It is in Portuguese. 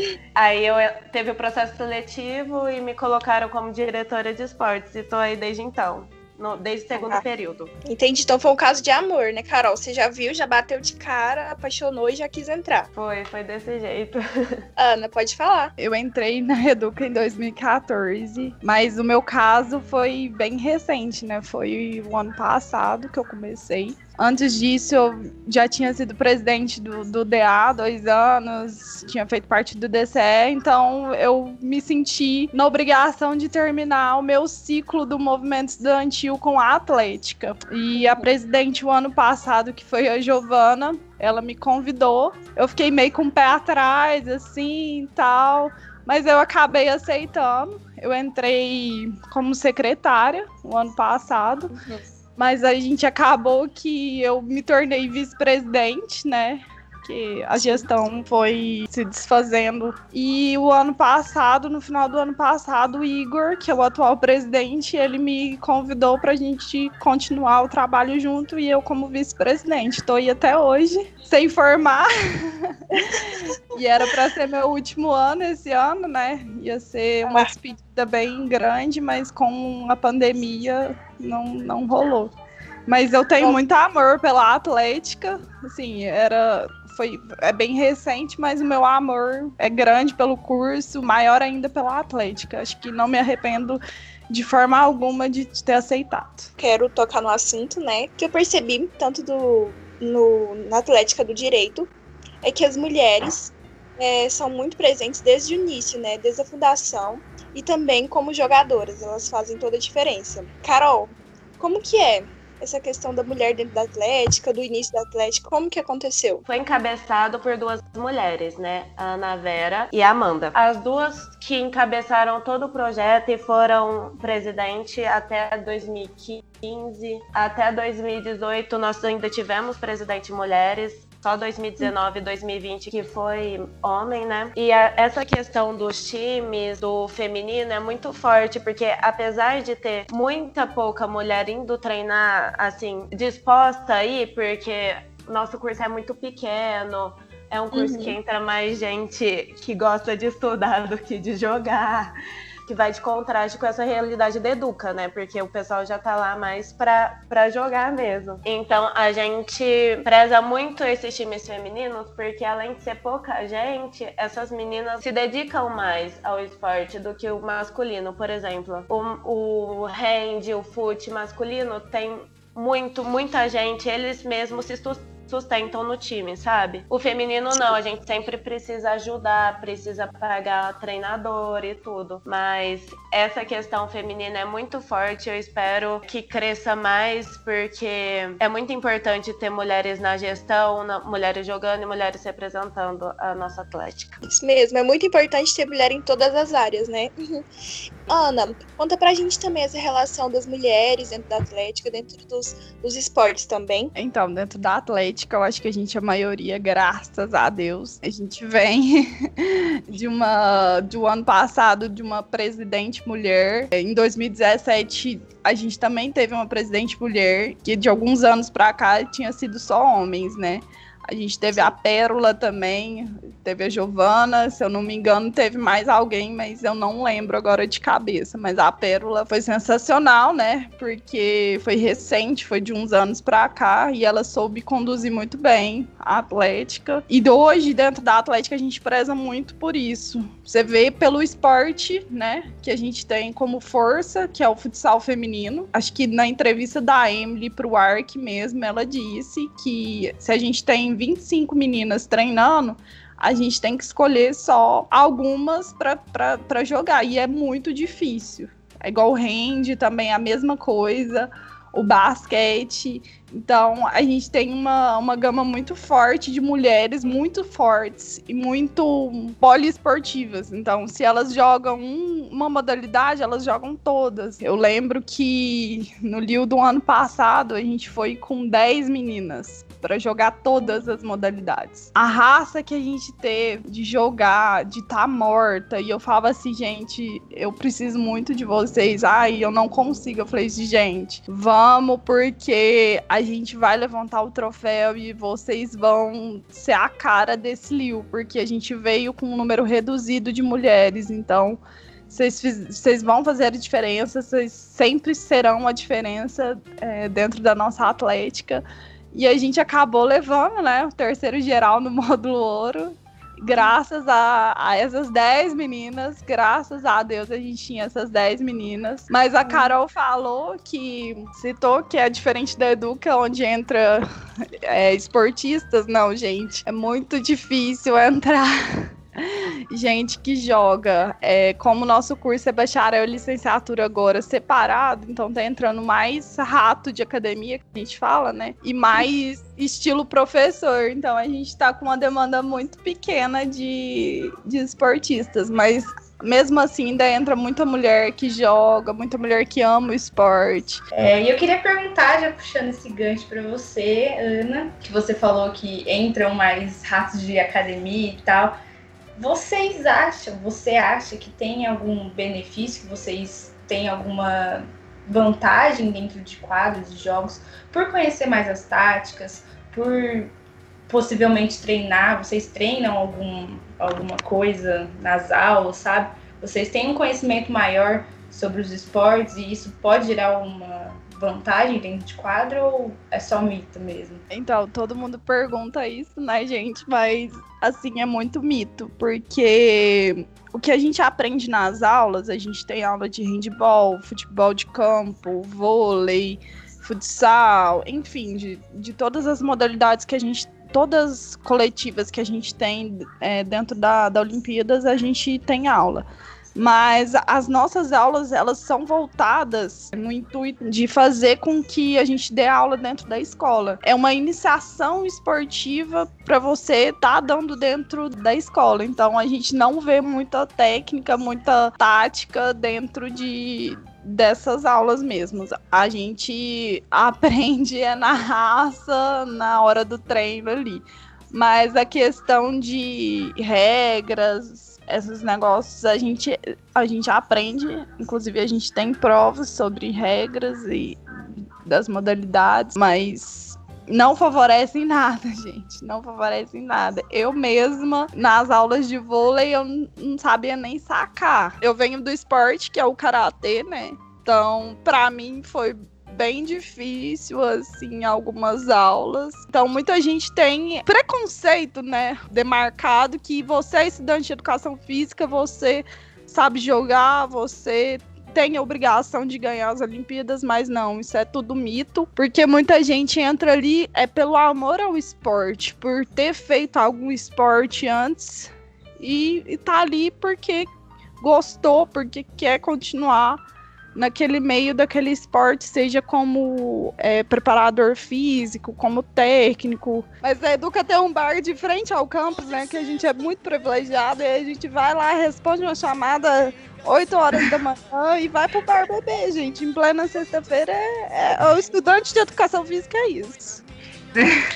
aí eu teve o processo seletivo e me colocaram como diretora de esportes. E tô aí desde então no, desde o segundo ah, período. Entendi. Então foi um caso de amor, né, Carol? Você já viu, já bateu de cara, apaixonou e já quis entrar. Foi, foi desse jeito. Ana, pode falar. Eu entrei na Educa em 2014, mas o meu caso foi bem recente, né? Foi o ano passado que eu comecei. Antes disso, eu já tinha sido presidente do, do DA há dois anos, tinha feito parte do DCE, então eu me senti na obrigação de terminar o meu ciclo do movimento estudantil com a Atlética. E a presidente, o ano passado, que foi a Giovana, ela me convidou. Eu fiquei meio com o pé atrás, assim e tal. Mas eu acabei aceitando. Eu entrei como secretária o ano passado. Uhum. Mas a gente acabou que eu me tornei vice-presidente, né? que a gestão foi se desfazendo. E o ano passado, no final do ano passado, o Igor, que é o atual presidente, ele me convidou para a gente continuar o trabalho junto e eu como vice-presidente. Estou aí até hoje, sem formar. e era para ser meu último ano esse ano, né? Ia ser uma despedida bem grande, mas com a pandemia não, não rolou. Mas eu tenho muito amor pela Atlética. Assim, era. Foi, é bem recente, mas o meu amor é grande pelo curso, maior ainda pela Atlética. Acho que não me arrependo de forma alguma de ter aceitado. Quero tocar no assunto, né? Que eu percebi tanto do, no, na Atlética do Direito, é que as mulheres é, são muito presentes desde o início, né? Desde a fundação e também como jogadoras, elas fazem toda a diferença. Carol, como que é essa questão da mulher dentro da Atlética, do início da Atlética, como que aconteceu? Foi encabeçado por duas mulheres, né? A Ana Vera e a Amanda. As duas que encabeçaram todo o projeto e foram presidente até 2015. Até 2018 nós ainda tivemos presidente mulheres só 2019 e 2020 que foi homem, né? E a, essa questão dos times, do feminino, é muito forte, porque apesar de ter muita pouca mulher indo treinar, assim, disposta aí, porque nosso curso é muito pequeno, é um curso uhum. que entra mais gente que gosta de estudar do que de jogar que vai de contraste com essa realidade da Educa, né? Porque o pessoal já tá lá mais pra, pra jogar mesmo. Então a gente preza muito esses times femininos, porque além de ser pouca gente, essas meninas se dedicam mais ao esporte do que o masculino. Por exemplo, o, o hand, o fute masculino tem muito, muita gente, eles mesmos se sustentam no time, sabe? O feminino não, a gente sempre precisa ajudar, precisa pagar treinador e tudo. Mas essa questão feminina é muito forte, eu espero que cresça mais, porque é muito importante ter mulheres na gestão, mulheres jogando e mulheres representando a nossa atlética. Isso mesmo, é muito importante ter mulher em todas as áreas, né? Ana, conta pra gente também essa relação das mulheres dentro da atlética, dentro dos, dos esportes também. Então, dentro da atlética, eu acho que a gente, a maioria, graças a Deus, a gente vem de uma, do ano passado, de uma presidente mulher. Em 2017, a gente também teve uma presidente mulher, que de alguns anos pra cá tinha sido só homens, né? A gente teve a Pérola também, teve a Giovana, se eu não me engano, teve mais alguém, mas eu não lembro agora de cabeça. Mas a Pérola foi sensacional, né? Porque foi recente, foi de uns anos pra cá, e ela soube conduzir muito bem a Atlética. E hoje, dentro da Atlética, a gente preza muito por isso. Você vê pelo esporte, né, que a gente tem como força, que é o futsal feminino. Acho que na entrevista da Emily pro Arc mesmo, ela disse que se a gente tem 25 meninas treinando, a gente tem que escolher só algumas para jogar. E é muito difícil. É igual o hand, também a mesma coisa o basquete. Então, a gente tem uma, uma gama muito forte de mulheres, muito fortes e muito poliesportivas. Então, se elas jogam um, uma modalidade, elas jogam todas. Eu lembro que no Lio do ano passado, a gente foi com 10 meninas para jogar todas as modalidades. A raça que a gente teve de jogar, de estar tá morta, e eu falava assim, gente, eu preciso muito de vocês. Ai, eu não consigo. Eu falei assim, gente, vamos, porque a gente vai levantar o troféu e vocês vão ser a cara desse Liu, porque a gente veio com um número reduzido de mulheres, então. Vocês vão fazer a diferença, vocês sempre serão a diferença é, dentro da nossa atlética. E a gente acabou levando, né, o terceiro geral no módulo ouro. Graças a, a essas 10 meninas, graças a Deus a gente tinha essas 10 meninas. Mas a Carol falou que citou que é diferente da Educa, onde entra é, esportistas. Não, gente, é muito difícil entrar gente que joga. É, como o nosso curso é bacharel e licenciatura agora separado, então tá entrando mais rato de academia, que a gente fala, né? E mais estilo professor. Então a gente tá com uma demanda muito pequena de, de esportistas, mas mesmo assim, ainda entra muita mulher que joga, muita mulher que ama o esporte. É, e eu queria perguntar, já puxando esse gancho para você, Ana, que você falou que entram mais ratos de academia e tal. Vocês acham, você acha que tem algum benefício, que vocês têm alguma vantagem dentro de quadros de jogos por conhecer mais as táticas, por possivelmente treinar, vocês treinam algum, alguma coisa nas aulas, sabe? Vocês têm um conhecimento maior sobre os esportes e isso pode gerar uma vantagem dentro de quadro ou é só mito mesmo? Então, todo mundo pergunta isso, né, gente? Mas, assim, é muito mito, porque o que a gente aprende nas aulas, a gente tem aula de handball, futebol de campo, vôlei, futsal, enfim, de, de todas as modalidades que a gente todas coletivas que a gente tem é, dentro da, da Olimpíadas, a gente tem aula mas as nossas aulas elas são voltadas no intuito de fazer com que a gente dê aula dentro da escola. É uma iniciação esportiva para você estar tá dando dentro da escola. Então a gente não vê muita técnica, muita tática dentro de dessas aulas mesmo. A gente aprende é na raça, na hora do treino ali. Mas a questão de regras, esses negócios a gente, a gente aprende, inclusive a gente tem provas sobre regras e das modalidades, mas não favorecem nada, gente. Não favorecem nada. Eu mesma, nas aulas de vôlei, eu não sabia nem sacar. Eu venho do esporte, que é o karatê, né? Então, para mim foi bem difícil, assim, algumas aulas. Então, muita gente tem preconceito, né? Demarcado que você é estudante de educação física, você sabe jogar, você tem a obrigação de ganhar as Olimpíadas, mas não, isso é tudo mito, porque muita gente entra ali é pelo amor ao esporte, por ter feito algum esporte antes e, e tá ali porque gostou, porque quer continuar naquele meio daquele esporte, seja como é, preparador físico, como técnico. Mas a Educa tem um bar de frente ao campus, né? Que a gente é muito privilegiado e a gente vai lá, responde uma chamada 8 horas da manhã e vai pro bar beber, gente. Em plena sexta-feira é, é, o estudante de educação física é isso.